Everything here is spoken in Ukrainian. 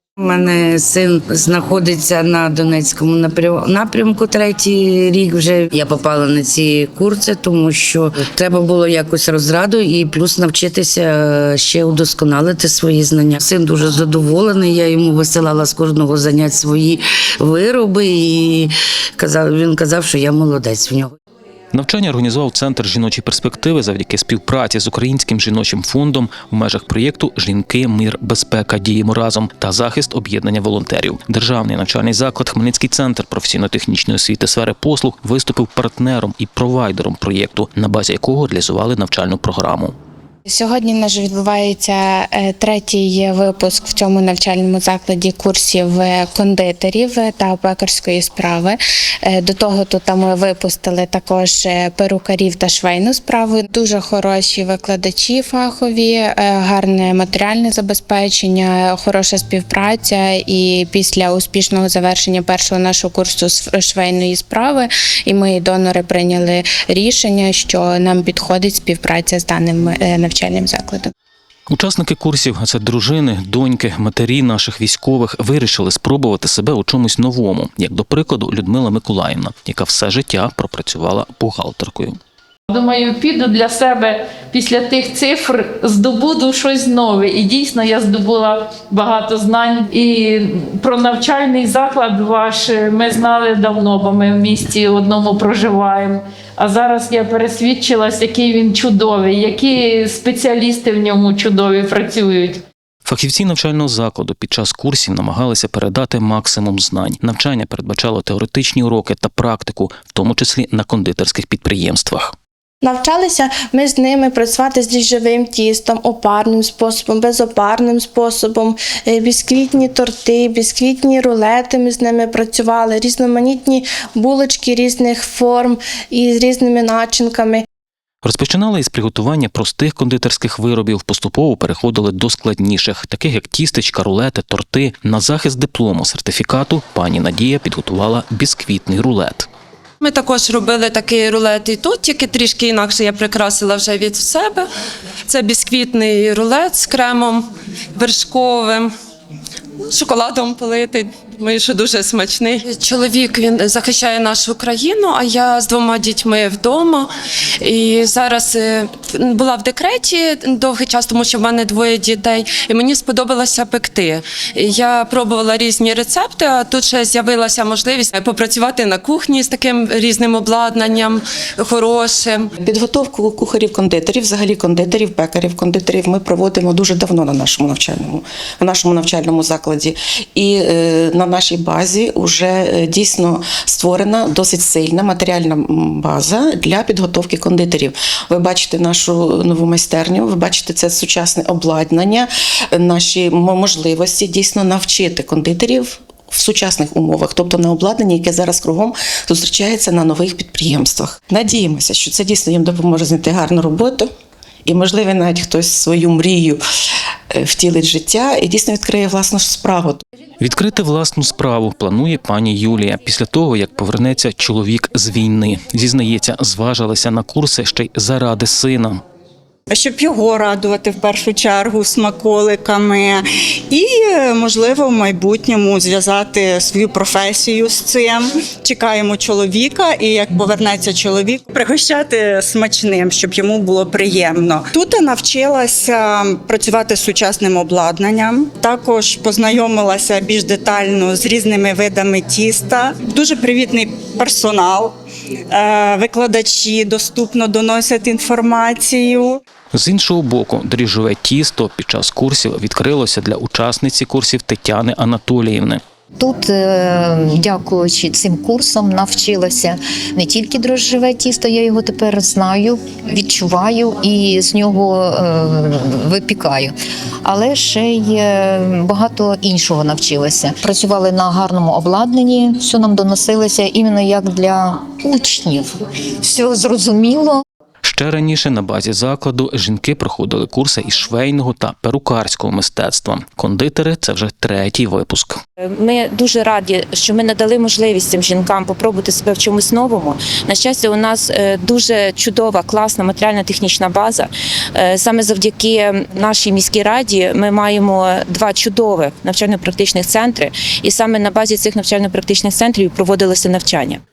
У мене син знаходиться на Донецькому напрям- напрямку третій рік. Вже я попала на ці курси, тому що треба було якось розраду і плюс навчитися е, ще удосконалити свої знання. Син дуже задоволений. Я йому висилала з кожного занять свої вироби, і казав він казав, що я молодець в нього. Навчання організував центр жіночої перспективи завдяки співпраці з українським жіночим фондом в межах проєкту Жінки, мир, безпека діємо разом та захист об'єднання волонтерів. Державний навчальний заклад Хмельницький центр професійно-технічної освіти сфери послуг виступив партнером і провайдером проєкту, на базі якого реалізували навчальну програму. Сьогодні наш відбувається е, третій випуск в цьому навчальному закладі курсів е, кондитерів та пекарської справи. Е, До того тут ми випустили також е, перукарів та швейну справу. Дуже хороші викладачі фахові, е, гарне матеріальне забезпечення, хороша співпраця. І після успішного завершення першого нашого курсу з швейної справи, і ми, донори, прийняли рішення, що нам підходить співпраця з даним е, навчальним закладом. Учасники курсів, а це дружини, доньки, матері наших військових, вирішили спробувати себе у чомусь новому, як до прикладу Людмила Миколаївна, яка все життя пропрацювала бухгалтеркою. Думаю, піду для себе після тих цифр, здобуду щось нове. І дійсно я здобула багато знань. І про навчальний заклад ваш ми знали давно, бо ми в місті одному проживаємо. А зараз я пересвідчилась, який він чудовий, які спеціалісти в ньому чудові працюють. Фахівці навчального закладу під час курсів намагалися передати максимум знань. Навчання передбачало теоретичні уроки та практику, в тому числі на кондитерських підприємствах. Навчалися ми з ними працювати з дріжджовим тістом, опарним способом, безопарним способом, е, бісквітні торти, бісквітні рулети. Ми з ними працювали, різноманітні булочки різних форм і з різними начинками. Розпочинали із приготування простих кондитерських виробів, поступово переходили до складніших, таких як тістечка, рулети, торти. На захист диплому сертифікату пані Надія підготувала бісквітний рулет. Ми також робили такий рулет і тут, тільки трішки інакше я прикрасила вже від себе. Це бісквітний рулет з кремом вершковим, шоколадом политий. Думаю, що дуже смачний. Чоловік він захищає нашу країну, а я з двома дітьми вдома. І зараз е, була в декреті довгий час, тому що в мене двоє дітей, і мені сподобалося пекти. Я пробувала різні рецепти, а тут ще з'явилася можливість попрацювати на кухні з таким різним обладнанням хорошим. Підготовку кухарів-кондитерів, взагалі кондитерів, пекарів, кондитерів ми проводимо дуже давно на нашому навчальному, в нашому навчальному закладі. І е, на нашій базі вже дійсно створена досить сильна матеріальна база для підготовки кондитерів. Ви бачите нашу нову майстерню, ви бачите це сучасне обладнання, наші можливості дійсно навчити кондитерів. В сучасних умовах, тобто на обладнанні, яке зараз кругом зустрічається на нових підприємствах. Надіємося, що це дійсно їм допоможе знайти гарну роботу, і, можливо, навіть хтось свою мрію е, втілить життя і дійсно відкриє власну справу. Відкрити власну справу планує пані Юлія після того, як повернеться чоловік з війни. Зізнається, зважилася на курси ще й заради сина. Щоб його радувати в першу чергу смаколиками, і е, можливо в майбутньому зв'язати свою професію з цим. Чекаємо чоловіка, і як повернеться чоловік, пригощати смачним, щоб йому було приємно. Тут я навчилася працювати з сучасним обладнанням. Також познайомилася більш детально з різними видами тіста. Дуже привітний персонал. Е, Викладачі доступно доносять інформацію. З іншого боку, дріжове тісто під час курсів відкрилося для учасниці курсів Тетяни Анатоліївни. Тут, е, дякуючи цим курсам, навчилася не тільки дрожжеве тісто, я його тепер знаю, відчуваю і з нього е, випікаю. Але ще й багато іншого навчилася. Працювали на гарному обладнанні, все нам доносилося іменно як для учнів. Все зрозуміло. Ще раніше на базі закладу жінки проходили курси із швейного та перукарського мистецтва. Кондитери це вже третій випуск. Ми дуже раді, що ми надали можливість цим жінкам попробувати себе в чомусь новому. На щастя, у нас е, дуже чудова, класна матеріально-технічна база. Е, Саме завдяки нашій міській раді ми маємо два чудових навчально-практичних центри, і саме на базі цих навчально-практичних центрів проводилося навчання.